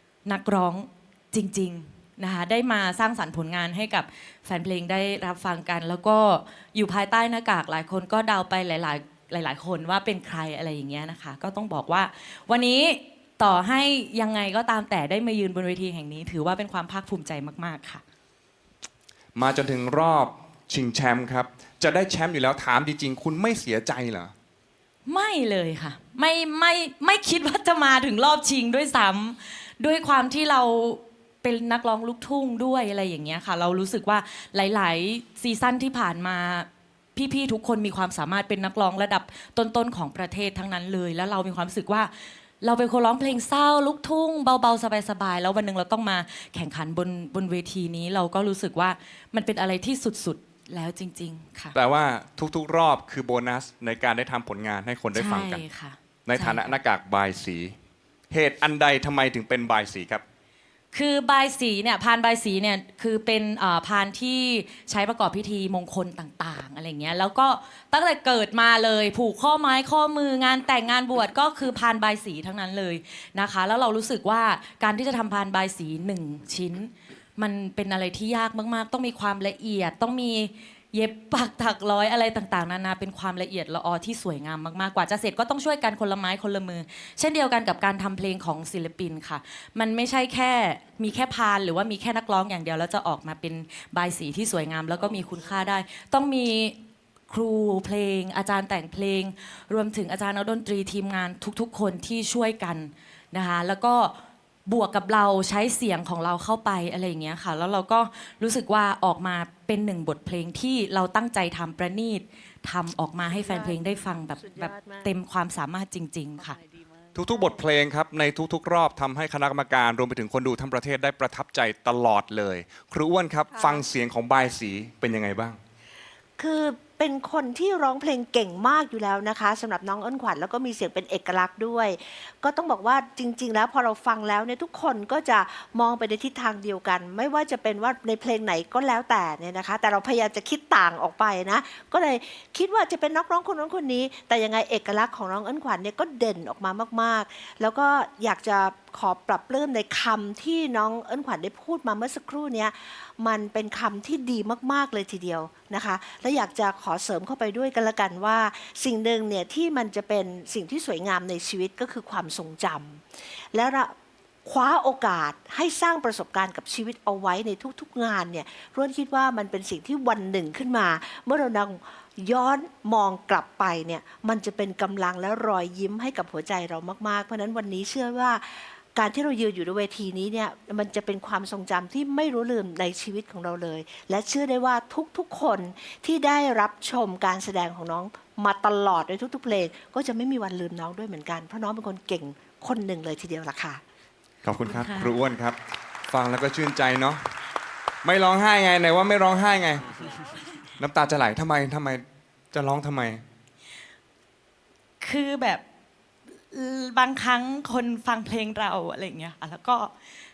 นักร้องจริง ๆ นะคะ ได้มาสร้างสรรค์ผลงานให้กับแฟนเพลงได้รับฟังกัน แล้วก็อยู่ภายใต้หน้ากากหลายคนก็เดาไปหลาย ๆหลาย ๆ คนว่าเป็นใครอะไรอย่างเงี้ยนะคะ ก็ต้องบอกว่า วันนี้ต่อให้ยังไงก็ตามแต่ได้มายืนบนเวทีแห่งนี้ ถือว่าเป็นความภาคภูมิใจมาก ๆ ค่ะ มาจนถึงรอบชิงแชมป์ครับ จะได้แชมป์อยู่แล้วถามจริงๆ คุณไม่เสียใจเหรอ ไม่เลยค่ะ ไม่ไม่ไม่คิดว่าจะมาถึงรอบชิงด้วยซ้ำด้วยความที่เราเป็นนักร้องลูกทุ่งด้วยอะไรอย่างเงี้ยค่ะ เรารู้สึกว่าหลาย ๆ ซีซั่นที่ผ่านมา พี่ ๆ ทุกคนมีความสามารถเป็นนักร้องระดับต้น ๆ ของประเทศทั้งนั้นเลย แล้วเรามีความรู้สึกว่า เราเป็นคนร้องเพลงเศร้าลูกทุ่งเบาๆ สบายๆ แล้ววันหนึ่งเราต้องมาแข่งขันบนบนเวทีนี้เราก็รู้สึกว่ามันเป็นอะไรที่สุดๆ แล้วจริง ๆ ค่ะแต่ว่าทุกๆ รอบคือโบนัสในการได้ทำผลงานให้คนได้ฟังกัน ใช่ค่ะในฐานะช่ค่หน้ากากบายสี เหตุอันใดทำไมถึงเป็นบายสีครับ คือบายสีเนี่ยพานบายสีเนี่ยคือเป็นเอ่อพานที่ใช้ประกอบพิธีมงคลต่างๆอะไรเงี้ยแล้วก็ตั้งแต่เกิดมาเลยผูกข้อไม้ข้อมืองานแต่งงานบวชก็คือพานบายสีทั้งนั้นเลยนะคะ แล้วเรารู้สึกว่าการที่จะทำพานบายสีหนึ่งชิ้น มันเป็นอะไรที่ยากมากๆ ต้องมีความละเอียดต้องมี เย็บปักถักร้อยอะไรต่างๆ นานาเป็นความละเอียดละออที่สวยงามมากๆกว่าจะเสร็จก็ต้องช่วยกันคนละไม้คนละมือ เช่นเดียวกันกับการทำเพลงของศิลปินค่ะ มันไม่ใช่แค่มีแค่พานหรือว่ามีแค่นักร้องอย่างเดียวแล้วจะออกมาเป็นบายสีที่สวยงาม แล้วก็มีคุณค่าได้ ต้องมีครูเพลง อาจารย์แต่งเพลง รวมถึงอาจารย์นักดนตรีทีมงานทุกๆ คนที่ช่วยกันนะคะแล้วก็ บวกกับเราใช้เสียงของเราเข้าไปอะไรอย่างเงี้ยค่ะ แล้วเราก็รู้สึกว่าออกมาเป็นหนึ่งบทเพลงที่เราตั้งใจทำประณีตทำออกมาให้แฟนเพลงได้ฟังแบบแบบเต็มความสามารถจริง ๆ ค่ะ ทุกๆ บทเพลงครับในทุกๆ รอบทำให้คณะกรรมการรวมไปถึงคนดูทั้งประเทศได้ประทับใจตลอดเลย ครูอ้วนครับ ฟังเสียงของบายสีเป็นยังไงบ้าง คือเป็นคนที่ร้องเพลงเก่งมากอยู่แล้วนะคะสำหรับน้องเอิญขวัญแล้วก็มีเสียงเป็นเอกลักษณ์ด้วย ก็ต้องบอกว่าจริง ๆ แล้วพอเราฟังแล้วเนี่ยทุกคนก็จะมองไปในทิศทางเดียวกัน ไม่ว่าจะเป็นว่าในเพลงไหนก็แล้วแต่เนี่ยนะคะ แต่เราพยายามจะคิดต่างออกไปนะ ก็เลยคิดว่าจะเป็นนักร้องคนนั้นคนนี้ แต่ยังไงเอกลักษณ์ของน้องเอิญขวัญเนี่ยก็เด่นออกมามาก ๆ แล้วก็อยากจะขอปรับเริ่มในคำที่น้องเอิญขวัญได้พูดมาเมื่อสักครู่เนี้ยมันเป็นคำที่ดีมาก ๆเลยทีเดียวนะคะ และอยากจะขขอเสริมเข้าไปด้วยกันละกันว่า สิ่งหนึ่งเนี่ยที่มันจะเป็นสิ่งที่สวยงามในชีวิตก็คือความทรงจำและละคว้าโอกาสให้สร้างประสบการณ์กับชีวิตเอาไว้ในทุกๆงานเนี่ยร่วนคิดว่ามันเป็นสิ่งที่วันหนึ่งขึ้นมา เมื่อเรานังย้อนมองกลับไปเนี่ยมันจะเป็นกำลังและรอยยิ้มให้กับหัวใจเรามากๆ เพราะนั้นวันนี้เชื่อว่า การที่เรายืนอยู่ในเวทีนี้เนี่ยมันจะเป็นความทรงจำที่ไม่รู้ลืมในชีวิตของเราเลย และเชื่อได้ว่าทุกๆคนที่ได้รับชมการแสดงของน้องมาตลอดในทุกๆเพลงก็จะไม่มีวันลืมน้องด้วยเหมือนกันเพราะน้องเป็นคนเก่งคนหนึ่งเลยทีเดียวล่ะค่ะขอบคุณครับขอบคุณค่ะครูอ้วนครับ ฟังแล้วก็ชื่นใจเนาะไม่ร้องไห้ไงไหนว่าไม่ร้องไห้ไง น้ำตาจะไหลทำไมทำไมจะร้องทำไม คือแบบเอ่อ บางครั้งคนฟังเพลงเราอะไรอย่างเงี้ยค่ะแล้วก็